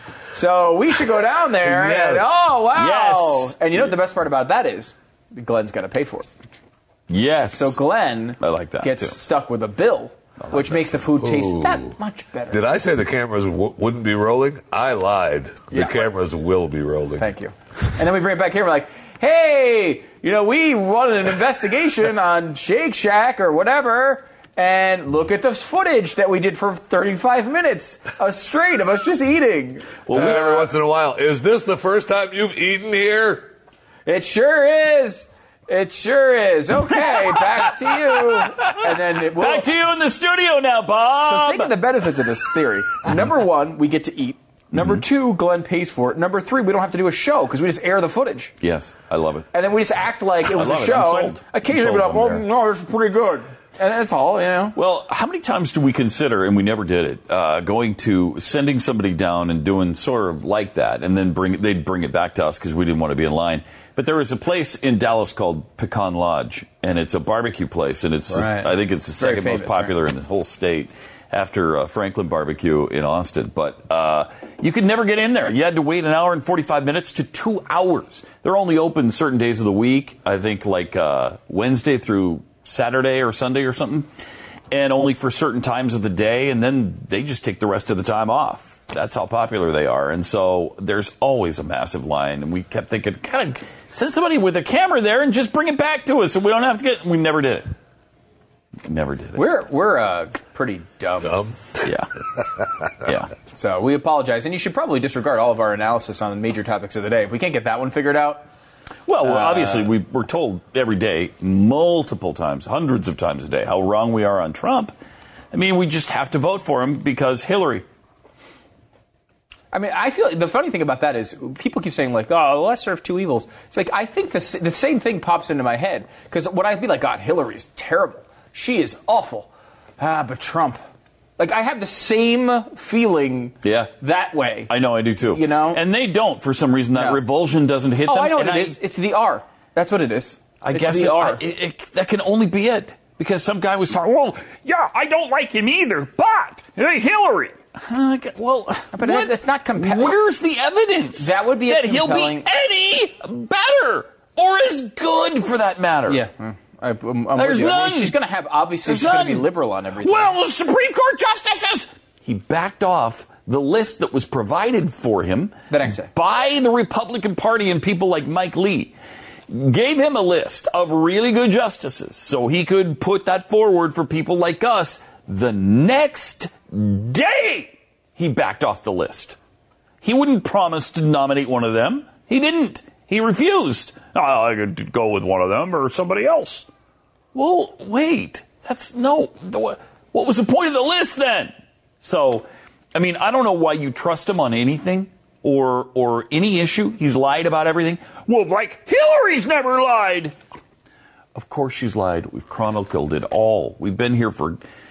So we should go down there. Yes. And, oh wow! Yes. And you know what the best part about that is, Glenn's got to pay for it. yes. So Glenn I like that, gets too. stuck with a bill, which makes the food taste that much better. Did I say the cameras w- wouldn't be rolling? I lied. The Yeah. cameras will be rolling. Thank you. And then we bring it back here. We're like, hey, you know, we wanted an investigation on Shake Shack or whatever. And look at this footage that we did for 35 minutes uh, straight of us just eating. And then Uh, every once in a while, is this the first time you've eaten here? Uh, It sure is. It sure is. Okay, back to you. And then it will. Back to you in the studio now, So Bob. think of the benefits of this theory. Number one, we get to eat. Number Mm-hmm. two, Glenn pays for it. Number three, we don't have to do a show because we just air the footage. yes, I love it. And then we just act like it was a love it. show. I'm sold. And I'm occasionally we're like, sold oh, on there. no, this is pretty good. And that's all, you know. Well, how many times do we consider, and we never did it, uh, going to sending somebody down and doing sort of like that, and then bring they'd bring it back to us because we didn't want to be in line. But there was a place in Dallas called Pecan Lodge, and it's a barbecue place, and it's Right. I think it's the Very second most famous, popular in the whole state after uh, Franklin Barbecue in Austin. But uh, you could never get in there. You had to wait an hour and 45 minutes to two hours. They're only open certain days of the week, I think like uh, Wednesday through Saturday or Sunday or something, and only for certain times of the day, and then they just take the rest of the time off. That's how popular they are. And so there's always a massive line. And we kept thinking, God, send somebody with a camera there and just bring it back to us so we don't have to get. We never did it. Never did it. We're, we're uh, pretty dumb. Um, Yeah. yeah. So we apologize. And you should probably disregard all of our analysis on the major topics of the day. If we can't get that one figured out, Well, well, obviously, we, we're told every day, multiple times, hundreds of times a day, how wrong we are on Trump. I mean, we just have to vote for him because Hillary. I mean, I feel the funny thing about that is people keep saying like, "Oh, the lesser of two evils." It's like I think the s- the same thing pops into my head because when I be like, "God, Hillary's terrible. She is awful," ah, but Trump, like I have the same feeling. Yeah. that way. I know, I do too. You know? and they don't for some reason. That No. revulsion doesn't hit oh, them. I know what and it is. It's the R. That's what it is. I It's guess the it- R. I- it- it- that can only be it because some guy was talking. Well, yeah, I don't like him either, but hey, Hillary. Uh, g- well, But what- that's not compa- Where's the evidence That would be a that he'll be compelling- any better or as good for that matter? yeah. mm, I, am I'm There's with you. I mean, none. she's going to have obviously There's she's going to be none. liberal on everything. Well, the Supreme Court justices. He backed off the list that was provided for him The next day. by the Republican Party and people like Mike Lee. Gave him a list of really good justices so he could put that forward for people like us. The next day, he backed off the list. He wouldn't promise to nominate one of them. He didn't. He refused. "Oh, I could go with one of them or somebody else. Well, wait. That's no. What what was the point of the list then? So, I mean, I don't know why you trust him on anything or or any issue. He's lied about everything. Well, like Hillary's never lied. Of course she's lied. We've chronicled it all. We've been here for,